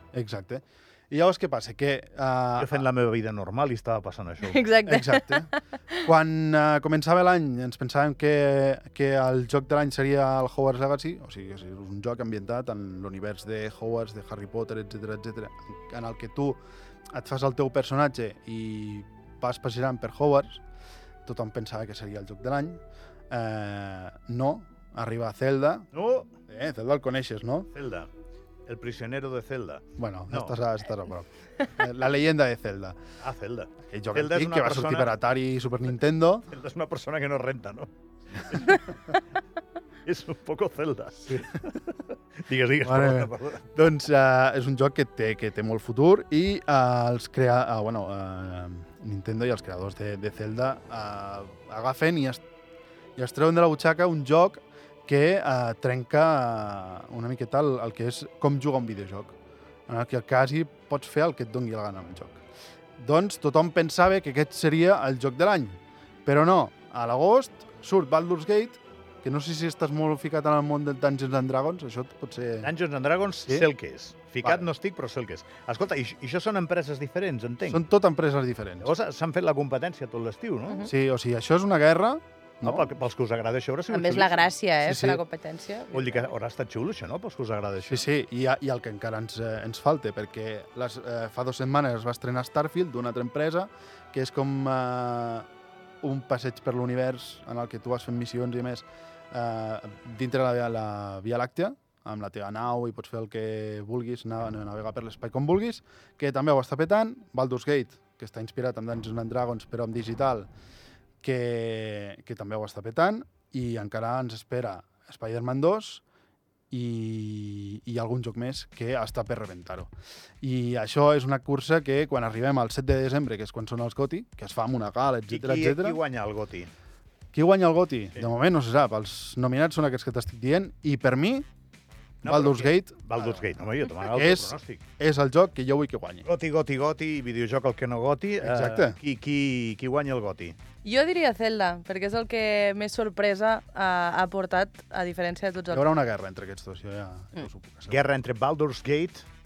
Exacte. I llavors què passa? Que, eh, Jo fent la meva vida normal i estava passant això. Exacte. Exacte. Quan eh, començava l'any ens pensàvem que, que el joc de l'any seria el Hogwarts Legacy, o sigui, és un joc ambientat en l'univers de Hogwarts, de Harry Potter, etc etc, en el que tu et fas el teu personatge i vas passejant per Hogwarts, tothom pensava que seria el joc de l'any. Eh, no, arriba Zelda, No, eh, Zelda el coneixes, no? Zelda. El prisionero de Zelda. Bueno, No. no. estàs, a, estàs a prop. Eh, La leyenda de Zelda. Ah, Zelda. Aquell joc Zelda és antic una que va persona- sortir per Atari i Super Nintendo. Zelda és una persona que no renta, no? és un poco Zelda. Sí. digues, digues. Mare perdona, meva. perdona. Doncs uh, és un joc que té, que té molt futur i uh, els crea... Uh, bueno, uh, Nintendo i els creadors de, de Zelda uh, agafen i es, i es treuen de la butxaca un joc que uh, trenca uh, una miqueta el, el que és com jugar un videojoc, en el que quasi pots fer el que et doni la gana amb el joc. Doncs tothom pensava que aquest seria el joc de l'any, però no. A l'agost surt Baldur's Gate, que no sé si estàs molt ficat en el món del Dungeons and Dragons, això et pot ser... Dungeons and Dragons, Sí? sí? sé el que és. Ficat Vale. no estic, però sé el que és. Escolta, i, i això són empreses diferents, entenc. Són tot empreses diferents. Llavors Mm. s'han fet la competència tot l'estiu, no? Mhm. Sí, o sigui, això és una guerra... no? No? Pel, pels que us agrada això, haurà A sigut més, la xulíssim. gràcia, eh, Sí, sí, sí. fer la competència. Vull dir que haurà estat xulo, això, no? Pels que us agrada això. Sí, sí, i, i el que encara ens, eh, ens falta, perquè les, eh, fa dues setmanes es va estrenar Starfield d'una altra empresa, que és com eh, un passeig per l'univers en el que tu vas fent missions i més eh, dintre la, la Via Làctea, amb la teva nau i pots fer el que vulguis, na- navegar per l'espai com vulguis, que també ho està petant, Baldur's Gate, que està inspirat en Dungeons and Dragons però en digital, que, que també ho està petant, i encara ens espera Spider-Man 2 i, i algun joc més que està per rebentar-ho. I això és una cursa que quan arribem al 7 de desembre, que és quan són els Goti, que es fa amb una gala, Qui, etc qui, etc. qui guanya el Goti? Qui guanya el Goti? Sí. De moment no se sap. Els nominats són aquests que t'estic dient i per mi No, Baldur's però Gate Baldur's Gate. Home, jo tomaré el Ah. És- teu pronòstic. és el joc que jo vull que guanyi. Goti, goti, goti, i videojoc el que no goti. eh, Exacte. qui, qui, qui guanya el goti? Jo diria Zelda, perquè és el que més sorpresa eh, ha portat, a diferència de tots Hi els... haurà una guerra entre aquests dos, jo ja, ja us ho puc assegurar. Guerra entre Baldur's Gate